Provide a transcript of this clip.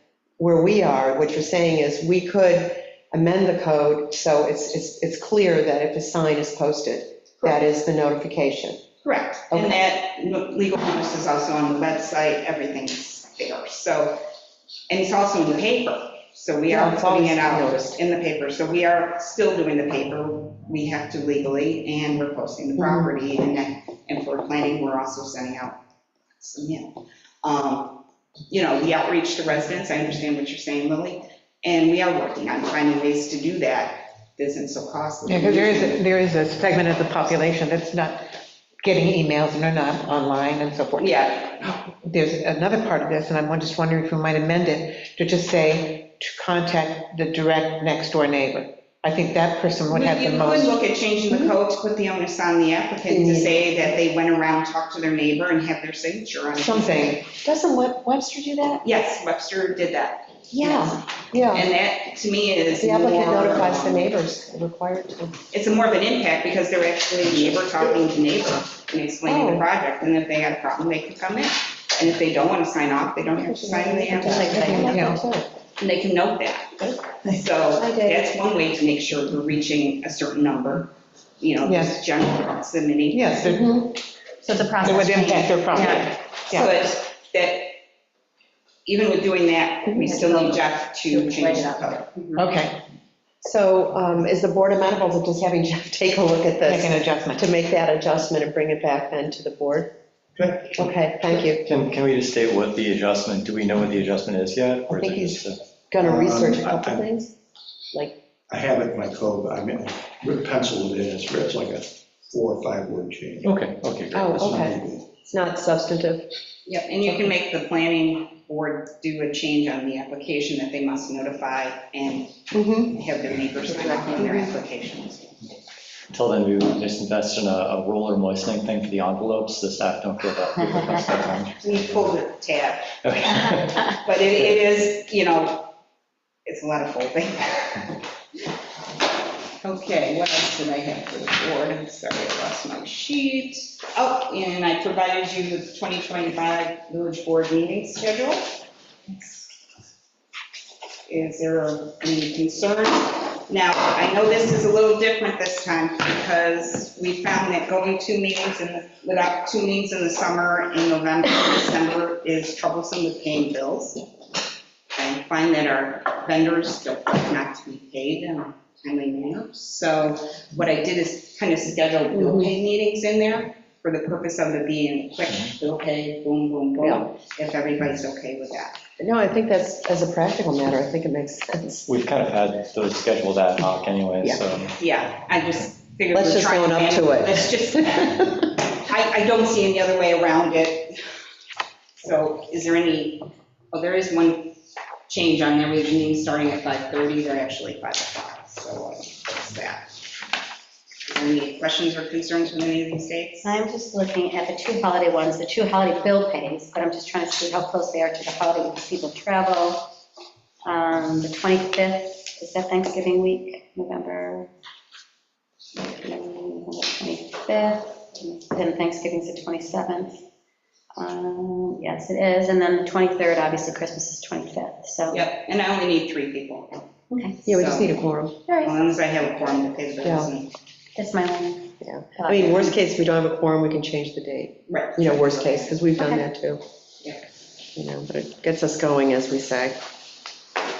where we are, what you're saying is, we could amend the code, so it's, it's, it's clear that if a sign is posted, that is the notification. Correct, and that legal notice is also on the website, everything's there, so, and it's also in the paper, so we Yeah, are it's putting it always out in the paper, so we are still doing the paper, we have to legally, and we're posting the Mhm. Mm-hmm. property, and then, and for planning, we're also sending out some mail. Um, You know, we outreach to residents, I understand what you're saying, Lily, and we are working on finding ways to do that, that isn't so costly. Yeah, because there is, a- there is a segment of the population that's not getting emails and they're not online and so forth. Yeah, There's another part of this, and I'm just wondering if we might amend it to just say to contact the direct next door neighbor. I think that person would You have the could most. look at changing the code to put the onus on the applicant to say that they went around, talked to their neighbor, and have their signature on it. Something. Doesn't Web- Webster do that? Yes, Webster did that. Yeah, yeah. And that, to me, is The applicant more- notifies the neighbors, required to. It's a more of an impact, because they're actually neighbor talking to neighbor and explaining Oh. the project, and if they had a problem, they could come in. And if they don't want to sign off, they don't have to sign, and they have to sign, Yeah. and they can note that. So I did. that's one way to make sure we're reaching a certain number, you know, Yes. just general proximity. Yes, it Mhm. So it's a it would process. impact their property. Yeah. But that, even with doing that, we still need Jeff Mm-hmm. to change the code. Okay, So um, is the board amenable to just having Jeff take a look at make an this, adjustment. to make that adjustment and bring it back then to the board? Okay. Okay, thank you. Can, can we just state what the adjustment, do we know what the adjustment is yet? or is I think it he's- just a- Gonna Um, research a I- couple I- things? I have it in my code, but I mean, I penciled it in, it's, it's like a four or five word change. Okay, okay, great. Oh, It's not okay. big. It's not substantive. Yep, and you can make the planning board do a change on the application that they must notify and Mm-hmm. Mhm. have their neighbors sign off on their applications. Until then, we would just invest in a, a roller moistening thing for the envelopes, the staff don't feel that. people don't spend time. We pulled the tab, Okay. but it it is, you know, it's a lot of folding. Okay, what else did I have for the board? I'm sorry, I lost my sheet. Oh, and I provided you with 2025 village board meeting schedule. Is there any concern? Now, I know this is a little different this time because we found that going two meetings in, the- without two meetings in the summer in November, and December is troublesome with paying bills. I find that our vendors don't like not to be paid in a timely manner. So what I did is kind of schedule Mm-hmm. bill pay meetings in there for the purpose of it being quick, bill pay, boom, boom, boom, if everybody's okay with that. No, I think that's, as a practical matter, I think it makes sense. We've kind of had those scheduled ad hoc anyway, Yeah. so. Yeah, I just figured. Let's we're just trying own up to it. Let's just, I, I don't see any other way around it. So is there any, oh, there is one change on there, we have meetings starting at 5:30, they're actually 5 o'clock, so that's that. Is there Any questions or concerns from any of these dates? I'm just looking at the two holiday ones, the two holiday bill pays, but I'm just trying to see how close they are to the holiday, because people travel. Um, The 25th, is that Thanksgiving week, November? November 25th, then Thanksgiving's the 27th. Um, Yes, it is, and then the 23rd, obviously Christmas is 25th, so. Yep, and I only need three people, Okay, Yeah, we just need a quorum. all right. as long as I have a quorum to pay the bills. and- That's my one. Yeah. I mean, worst case, we don't have a quorum, we can change the date. Right. You know, worst case, because we've done that too. Yeah. You know, but it gets us going, as we say.